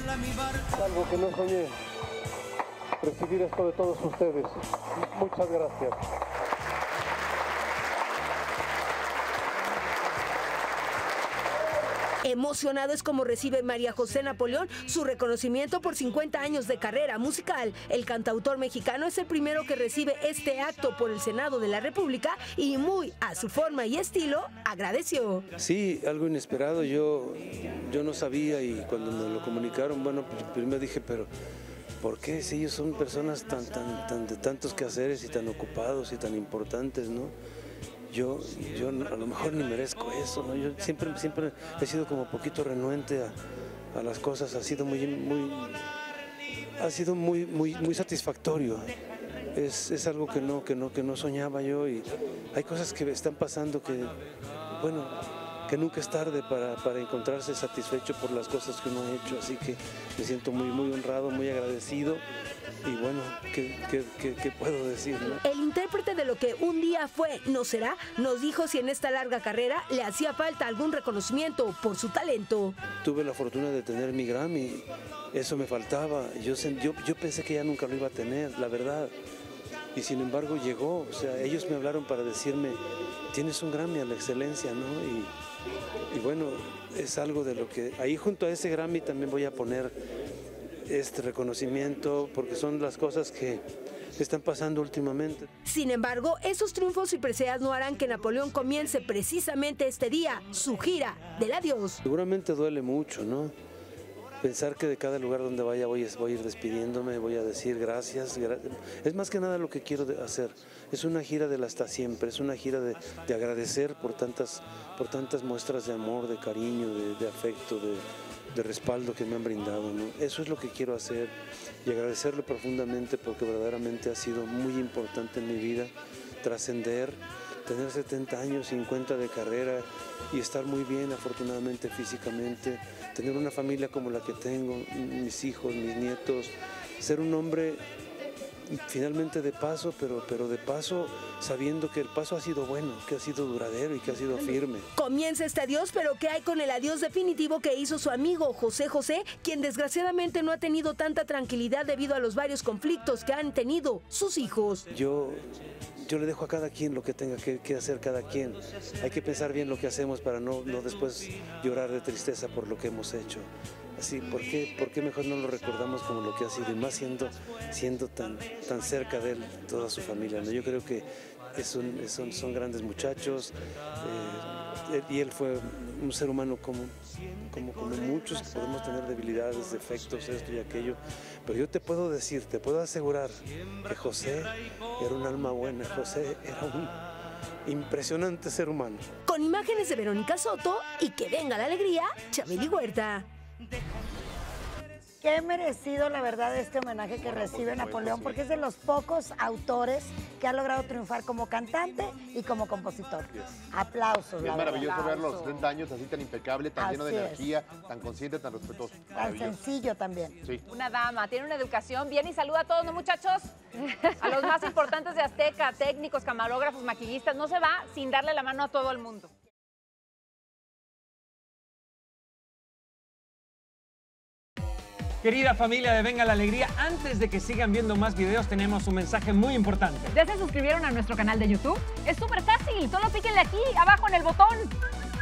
Algo que no soñé, recibir esto de todos ustedes. Muchas gracias. Emocionado es como recibe María José Napoleón su reconocimiento por 50 años de carrera musical. El cantautor mexicano es el primero que recibe este acto por el Senado de la República y muy a su forma y estilo agradeció. Sí, algo inesperado. Yo, yo no sabía y cuando me lo comunicaron, bueno, pues, primero dije, pero ¿por qué si ellos son personas tan, tan, tan de tantos quehaceres y tan ocupados y tan importantes, no? Yo, yo a lo mejor ni merezco eso, ¿no? Yo siempre, siempre he sido como poquito renuente a, las cosas, ha sido muy, muy, ha sido muy, muy, muy satisfactorio. Es, es, algo que no, que, no, que no soñaba yo y hay cosas que están pasando que, bueno, que nunca es tarde para, para, encontrarse satisfecho por las cosas que uno ha hecho, así que me siento muy, muy honrado, muy agradecido y bueno, ¿qué, qué, qué, qué puedo decir? No? El intérprete de lo que un día fue, no será, nos dijo si en esta larga carrera le hacía falta algún reconocimiento por su talento. Tuve la fortuna de tener mi Grammy, eso me faltaba, yo, yo, yo pensé que ya nunca lo iba a tener, la verdad. Y sin embargo llegó, o sea, ellos me hablaron para decirme, tienes un Grammy a la excelencia, ¿no? Y, y bueno, es algo de lo que, ahí junto a ese Grammy también voy a poner este reconocimiento, porque son las cosas que están pasando últimamente. Sin embargo, esos triunfos y preseas no harán que Napoleón comience precisamente este día su gira del adiós. Seguramente duele mucho, ¿no? Pensar que de cada lugar donde vaya voy, a ir despidiéndome, voy a decir gracias. Es más que nada lo que quiero hacer. Es una gira del hasta siempre, es una gira de, de agradecer por tantas, por tantas muestras de amor, de cariño, de, afecto, de, de respaldo que me han brindado. ¿no? Eso es lo que quiero hacer y agradecerle profundamente porque verdaderamente ha sido muy importante en mi vida trascender, tener 70 años, 50 de carrera y estar muy bien afortunadamente físicamente, tener una familia como la que tengo, mis hijos, mis nietos, ser un hombre finalmente de paso, pero, pero de paso sabiendo que el paso ha sido bueno, que ha sido duradero y que ha sido firme. Comienza este adiós, pero ¿qué hay con el adiós definitivo que hizo su amigo José José, quien desgraciadamente no ha tenido tanta tranquilidad debido a los varios conflictos que han tenido sus hijos? Yo yo le dejo a cada quien lo que tenga que, que, hacer cada quien. Hay que pensar bien lo que hacemos para no, no después llorar de tristeza por lo que hemos hecho. Así, ¿por qué, ¿por qué mejor no lo recordamos como lo que ha sido? Y más siendo, siendo tan, tan cerca de él, toda su familia. ¿no? Yo creo que es un, son, son grandes muchachos eh, y él fue un ser humano como, como muchos que podemos tener debilidades, defectos, esto y aquello. Pero yo te puedo decir, te puedo asegurar que José era un alma buena, José era un impresionante ser humano. Con imágenes de Verónica Soto y que venga la alegría, Chabeli Huerta. Qué merecido, la verdad, este homenaje que recibe Napoleón, porque es de los pocos autores que ha logrado triunfar como cantante y como compositor. Aplausos. Es maravilloso verlo a los 70 años así tan impecable, tan así lleno de energía, es. tan consciente, tan respetuoso. Tan sencillo también. Sí. Una dama, tiene una educación bien y saluda a todos, ¿no, muchachos? A los más importantes de Azteca, técnicos, camarógrafos, maquillistas. No se va sin darle la mano a todo el mundo. Querida familia de Venga la Alegría, antes de que sigan viendo más videos tenemos un mensaje muy importante. ¿Ya se suscribieron a nuestro canal de YouTube? Es súper fácil, solo píquenle aquí, abajo en el botón.